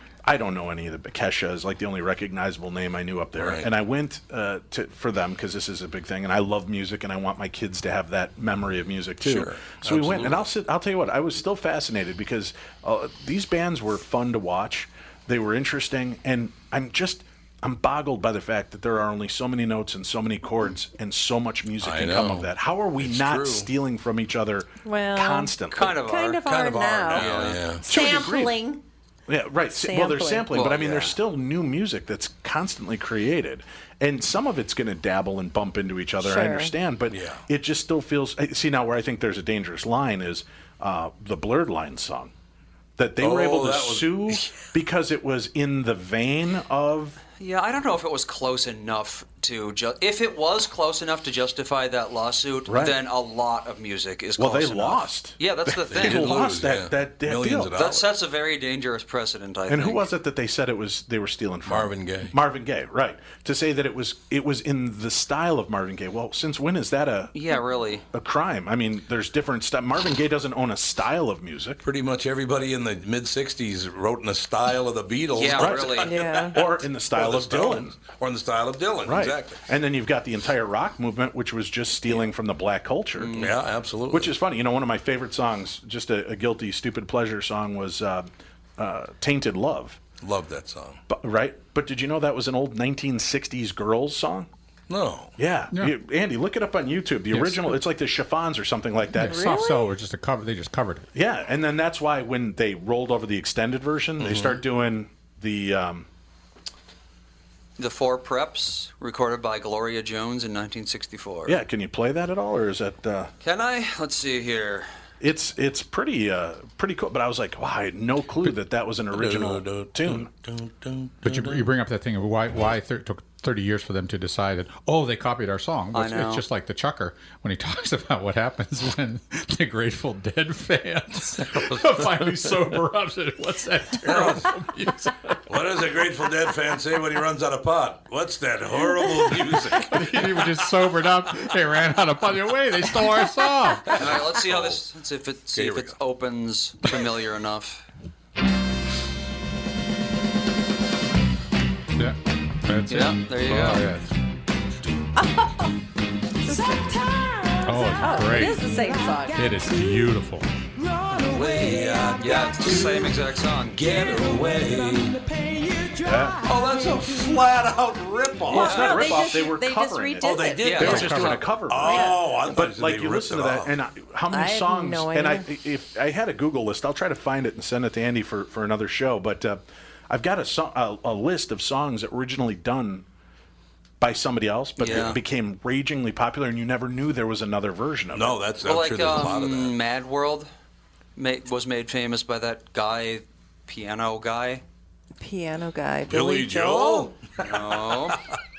I don't know any of the Kesha is like the only recognizable name I knew up there, Right. and I went uh, to for them because this is a big thing, and I love music, and I want my kids to have that memory of music too. Sure, So we went, and I'll sit. I'll tell you what, I was still fascinated because uh, these bands were fun to watch. They were interesting, and I'm just I'm boggled by the fact that there are only so many notes and so many chords and so much music I can come know. of that. How are we It's not true. stealing from each other Well, constantly? Kind of. Kind are. of Kind are of are now. now, yeah. To a degree. Sampling. Yeah, right. Sa- Well, there's Sampling. sampling, but I Well, mean, there's yeah. still new music that's constantly created, and some of it's going to dabble and bump into each other. Sure. I understand, but Yeah. it just still feels. I- See now where I think there's a dangerous line is uh, the blurred line song that they were Oh, able to that was- sue because it was in the vein of Yeah, I don't know if it was close enough to just. If it was close enough to justify that lawsuit, Right. then a lot of music is. Well, close they enough. lost. Yeah, that's the They thing. did lost lose, that- yeah. that- that Millions deal. of That dollars. sets a very dangerous precedent. I and think. who was it that they said it was they were stealing from? Marvin Gaye. Marvin Gaye, right? To say that it was it was in the style of Marvin Gaye. Well, since when is that a Yeah, really. a crime? I mean, there's different stuff. Marvin Gaye doesn't own a style of music. Pretty much everybody in the mid '60s wrote in the style of the Beatles. Yeah, Right. really. Or in the style Uh-huh. the of Dylan. Stones. Or in the style of Dylan, Right. exactly. And then you've got the entire rock movement, which was just stealing from the black culture. Mm, Yeah, absolutely. Which is funny. You know, one of my favorite songs, just a, a guilty, stupid pleasure song, was uh, uh, Tainted Love. Love that song. But, right? But did you know that was an old 1960s girls song? No. Yeah. Yeah. You- Andy, look it up on YouTube. The Yes. original, it's like the chiffons or something like that. Soft sell was just a cover. They just covered it. Yeah. And then that's why when they rolled over the extended version, Mm-hmm. they start doing the. Um, The Four Preps, recorded by Gloria Jones in 1964. yeah, can you play that at all? Or is that. Uh, Can I? Let's see here. it's it's pretty uh, pretty cool, but I was like, wow, I had no clue that that was an original tune. But Mm-hmm. you, you bring up that thing of why why thir- took thirty years for them to decide that oh they copied our song. But I it's, it's know. just like the Chucker when he talks about what happens when the Grateful Dead fans finally sober up. and What's that terrible music? What does a Grateful Dead fan say when he runs out of pot? What's that horrible music? They were just sobered up. They ran out of money. Wait, they stole our song. All right, let's see how this. Let's see if it, see Here if we it go. opens familiar enough. Yeah, that's it. Yeah, there you go. Oh, yeah. oh, it's It great. is the same song. It is beautiful. Yeah, yeah, it's the same exact song. Get away. Yeah. Oh, that's a flat out ripoff. Well, it's not a No, they ripoff. just- they were they just covering it. redid Oh, they it. did. Yeah, they They were were just covering doing a it. cover. Oh, I thought But said like they you ripped listen it to off. that, and I, how many I have songs? no and I, idea. if I had a Google list, I'll try to find it and send it to Andy for, for another show. But uh, I've got a, so- a a list of songs that were originally done by somebody else, but Yeah. it became ragingly popular, and you never knew there was another version of no, it. that's Well, I'm like sure there's a lot of um, that. Mad World ma- was made famous by that guy, piano guy. Piano guy. Billy Joel. No.